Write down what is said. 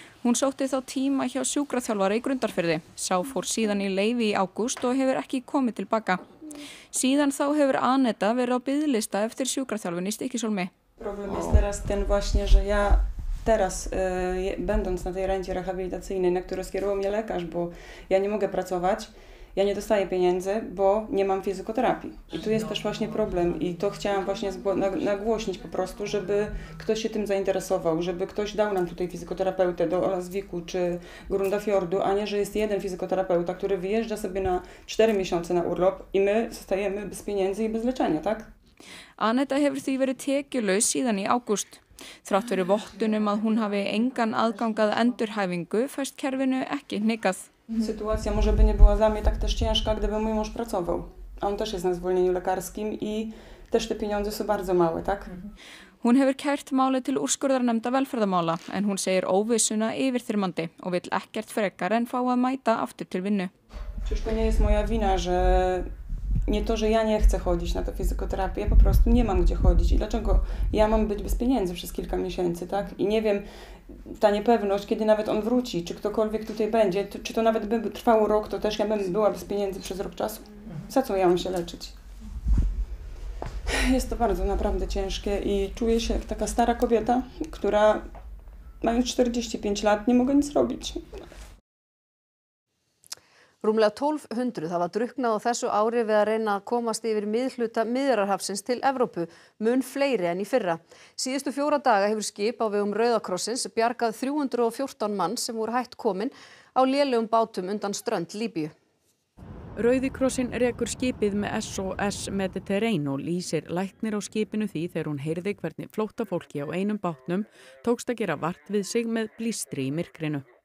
Hún sótti þá tíma hjá sjúkraþjálfara í grundarfyrði, sá fór síðan í leifi í ágúst og hefur ekki komið tilbaka. Síðan þá hefur Aneta verið á byggðlista eftir sjúkraþjálfun í Stikisólmi. Problem jest teraz ten właśnie, że ja teraz, y, będąc na tej rencie rehabilitacyjnej, na którą skierował mnie lekarz, bo ja nie mogę pracować, ja nie dostaję pieniędzy, bo nie mam fizykoterapii. I tu jest też właśnie problem i to chciałam właśnie nagłośnić po prostu, żeby ktoś się tym zainteresował, żeby ktoś dał nam tutaj fizykoterapeutę do Olaswiku czy Grundafiordu, a nie, że jest jeden fizykoterapeuta, który wyjeżdża sobie na 4 miesiące na urlop i my zostajemy bez pieniędzy i bez leczenia, tak? Aneta hefur því verið tekjulegs síðan í ágúst. Þrátt verið vottunum að hún hafi engan aðgangað endurhæfingu fæst kerfinu ekki hnikað. Sytuacja może by nie była dla mnie tak też ciężka, gdyby mój mąż pracował. A on też jest na zwolnieniu lekarskim i też te pieniądze są bardzo małe, tak? Hún hefur kært máli til úrskurðarnemnda velferðamála en hún segir óvissuna yfirþyrmandi og vill ekkert frekar en fá að mæta aftur til vinnu. Przecież to nie jest moja wina, że nie to, że ja nie chcę chodzić na tę fizjoterapię, ja po prostu nie mam gdzie chodzić. I dlaczego ja mam być bez pieniędzy przez kilka miesięcy, tak? I nie wiem, ta niepewność, kiedy nawet on wróci, czy ktokolwiek tutaj będzie, to, czy to nawet by trwało rok, to też ja bym była bez pieniędzy przez rok czasu. Za co ja mam się leczyć? Jest to bardzo naprawdę ciężkie i czuję się jak taka stara kobieta, która mając 45 lat nie mogę nic robić. Rúmlega 1200 hafa drukknað á þessu ári við að reyna að komast yfir miðhluta miðrarhafsins til Evrópu, mun fleiri en í fyrra. Síðustu fjóra daga hefur skip á vegum Rauðakrossins bjargað 314 mann sem voru hætt komin á lélegum bátum undan strönd Líbíu. Rauðikrossin rekur skipið með SOS Mediterranean og lýsir læknir á skipinu því þegar hún heyrði hvernig flóttafólki á einum bátnum tókst að gera vart við sig með blístri í myrkrinu.